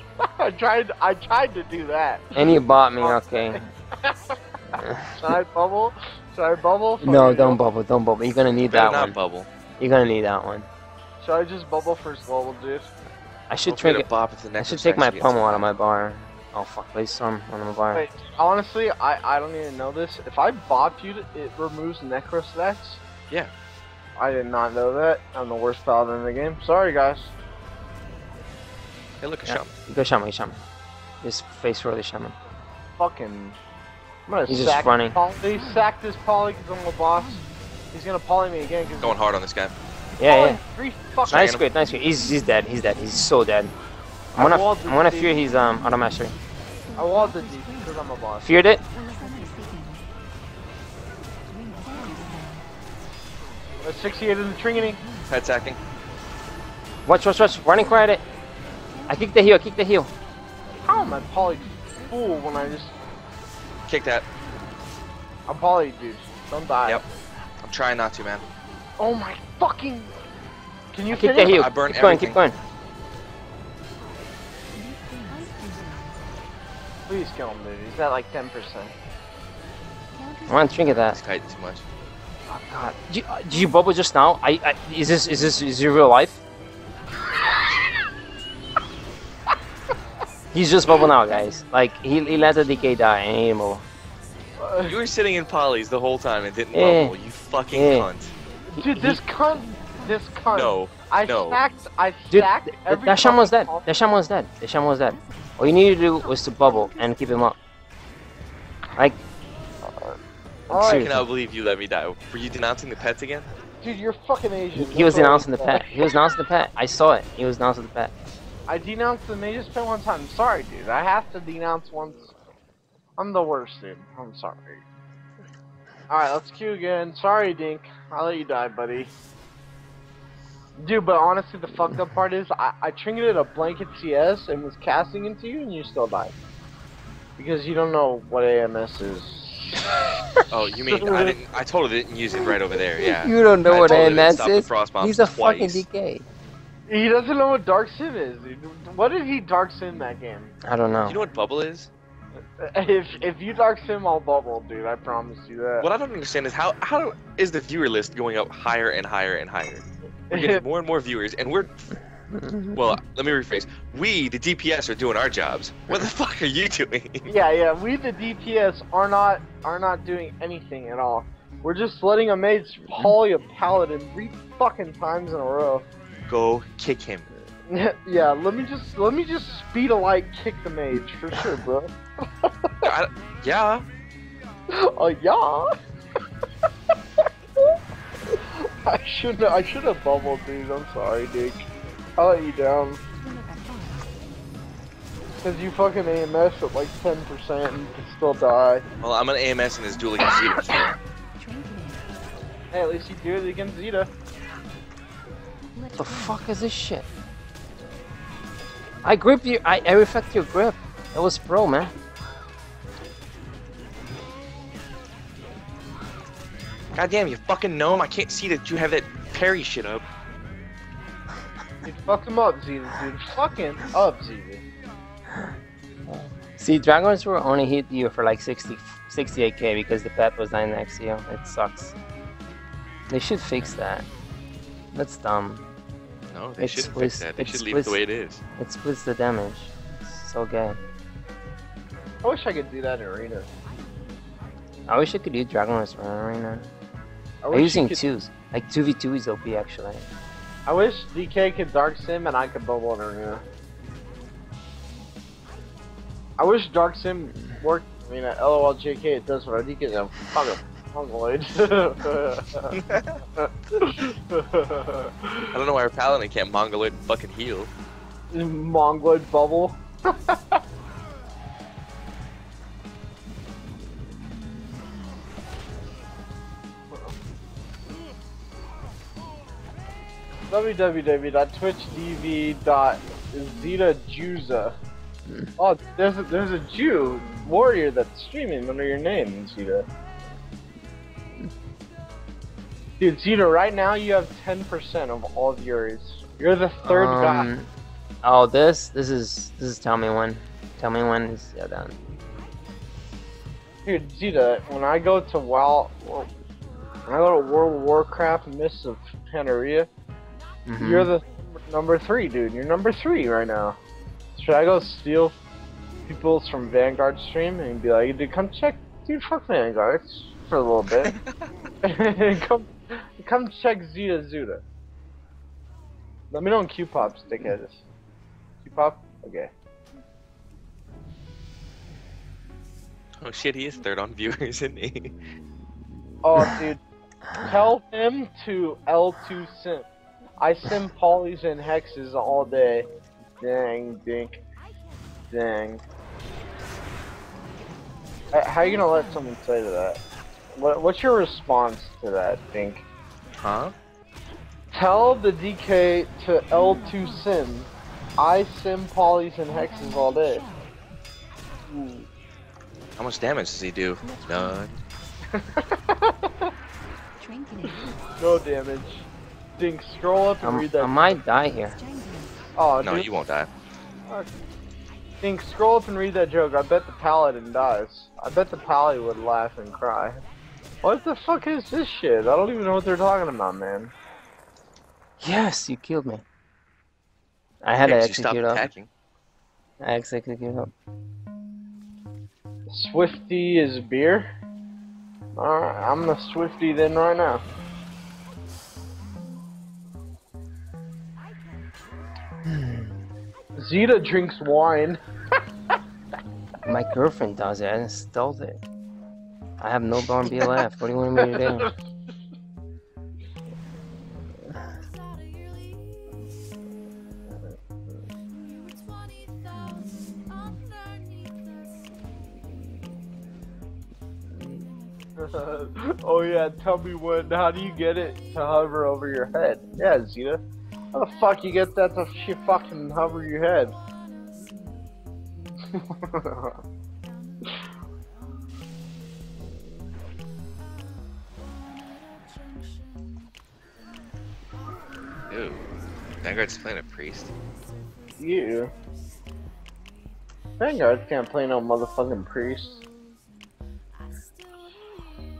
I tried. I tried to do that. And you bought me, okay? Should I bubble? Should I bubble? for no, don't bubble, don't bubble. You're gonna need Better that not one. bubble. You're gonna need that one. Should I just bubble first level, dude? I should Don't take to it. bop if the I should take my starts to out of my bar. Oh fuck, please storm out of my bar. Wait, honestly, I I don't even know this. If I bop you, it removes Necrostacks. Yeah. I did not know that. I'm the worst paladin in the game. Sorry, guys. Hey, look, a Yeah. shaman. Go shaman, he's shaman. His face roll the shaman. Fucking. I'm gonna He's just running. Poly, sacked his poly because I'm a boss. He's gonna poly me again because Going hard on this guy. Yeah, yeah. Three fucking. Sorry. Nice crit, nice crit. He's he's dead. He's dead. He's so dead. I I'm gonna walled I'm gonna fear deep. he's um auto mastery. I walled the deep because I'm a boss. Feared it. Asphyxiated in the Trinity. Pet sacking. Watch, watch, watch. Running right at it. I kick the heel. I kick the heel. How am I poly fool when I just Kick that. I'm poly dude? Don't die. Yep. I'm trying not to, man. Oh my fucking. Can you Kick the heel. I burn keep going. Keep going. Please kill him, dude. He's at like 10%. I want to trinket that. He's kiting too much. Oh god. Did you, uh, did you bubble just now? I, I is this is this is your real life? He's just bubble now, guys. Like he, he let the DK die and he bubble. Uh, You were sitting in polys the whole time and didn't Yeah. bubble. You fucking Yeah. cunt. dude, this cunt. This cunt. No. I no. stacked. I Dude, stacked th- every. that shaman was dead. fucking That shaman was dead. The shaman was dead. All you needed to do was to bubble and keep him up. Like, All right, I cannot believe you let me die. Were you denouncing the pets again? dude, you're fucking Asian. he was denouncing the pet. He was denouncing the pet. I saw it. He was denouncing the pet. I denounced the Magus Pet one time. Sorry, dude. I have to denounce once. I'm the worst, dude. I'm sorry. Alright, let's queue again. Sorry, Dink. I'll let you die, buddy. Dude, but honestly, the fucked up part is I, I trinketed a blanket CS and was casting into you, and you still died. Because you don't know what AMS is. Oh, you mean I didn't? I totally didn't use it right over there. Yeah. You don't know I what totally AMS is? He's a twice. fucking DK. He doesn't know what Dark Sim is. What did he Dark Sim that game? I don't know. You know what bubble is? If if you Dark Sim, I'll bubble, dude. I promise you that. What I don't understand is how how do, is the viewer list going up higher and higher and higher? We're getting more and more viewers, and we're well. Let me rephrase. We, the DPS, are doing our jobs. What the fuck are you doing? Yeah, yeah. We the DPS are not are not doing anything at all. We're just letting a mage poly a paladin three fucking times in a row. Go kick him. yeah, let me just let me just speed a light kick the mage for sure, bro. I, yeah. Oh uh, yeah. I should I should have bubbled these. I'm sorry, Dick. I let you down. Cause you fucking AMS at like 10% and can still die. Well, I'm an AMS and this dueling Xita. hey, at least you do it against Xita. What the fuck is this shit? I grip you. I, I reflect your grip. It was pro, man. God damn, you fucking gnome! I can't see that you have that parry shit up. Dude, fuck him up, Xita, dude. Fucking up, Xita. See, Dragons will only hit you for like 60, 68k because the pet was lying next to you. It sucks. They should fix that. That's dumb. No, they It shouldn't splits- fix that. They it should leave it the way it is. It splits the damage. It's so gay. I wish I could do that in Arena. I wish I could use Dragonless Run Arena. I I'm using you could, twos. Like 2v2 is OP actually. I wish DK could Dark Sim and I could bubble in Arena. I wish Dark Sim worked. I mean, at LOLJK it does, but I think it's a fucking mongoloid. I don't know why our paladin can't mongoloid fucking heal. mongoloid bubble. www.twitchtv.zetajuza. Hmm. Oh, there's a, there's a Jew warrior that's streaming under your name, Xita. Dude, Xita, right now you have 10% of all viewers. You're the third guy. Um, Oh, this this is this is tell me when. Tell me when is yeah done. Dude, Xita, when I go to WoW, when I go to World of Warcraft Mists of Pandaria, Mhm. you're the number three, dude. You're number three right now. Should I go steal people's from Vanguard stream and be like, dude, come check, dude, fuck Vanguard for a little bit. come, come check Xita Zuda. Let me know in Q-Pop, dickheads. Q-Pop? Okay. Oh shit, he is third on viewers, isn't he? Oh, dude. Tell him to L2 sim. I sim polys and hexes all day. Dang, dink. Dang. Uh, How you gonna let someone say to that? What, what's your response to that, Dink? Huh? Tell the DK to L2 sim. I sim polys and hexes all day. How much damage does he do? None. No damage. Dink, scroll up and I'm- read that. I might die here. Oh, No, dude. you won't die. Dink, scroll up and read that joke. I bet the paladin dies. I bet the pally would laugh and cry. What the fuck is this shit? I don't even know what they're talking about, man. Yes, you killed me. I had Yeah, to 'cause you stopped execute up. attacking. I executed up. Swifty is beer? Alright, I'm the Swifty then right now. Hmm. Xita drinks wine. My girlfriend does it. I installed it. I have no bomb BLF. What do you want me to do? oh yeah, tell me when. How do you get it to hover over your head? Yeah, Xita. How the fuck you get that to fucking hover your head? Ew. Vanguard's playing a priest. you. Vanguard can't play no motherfucking priest.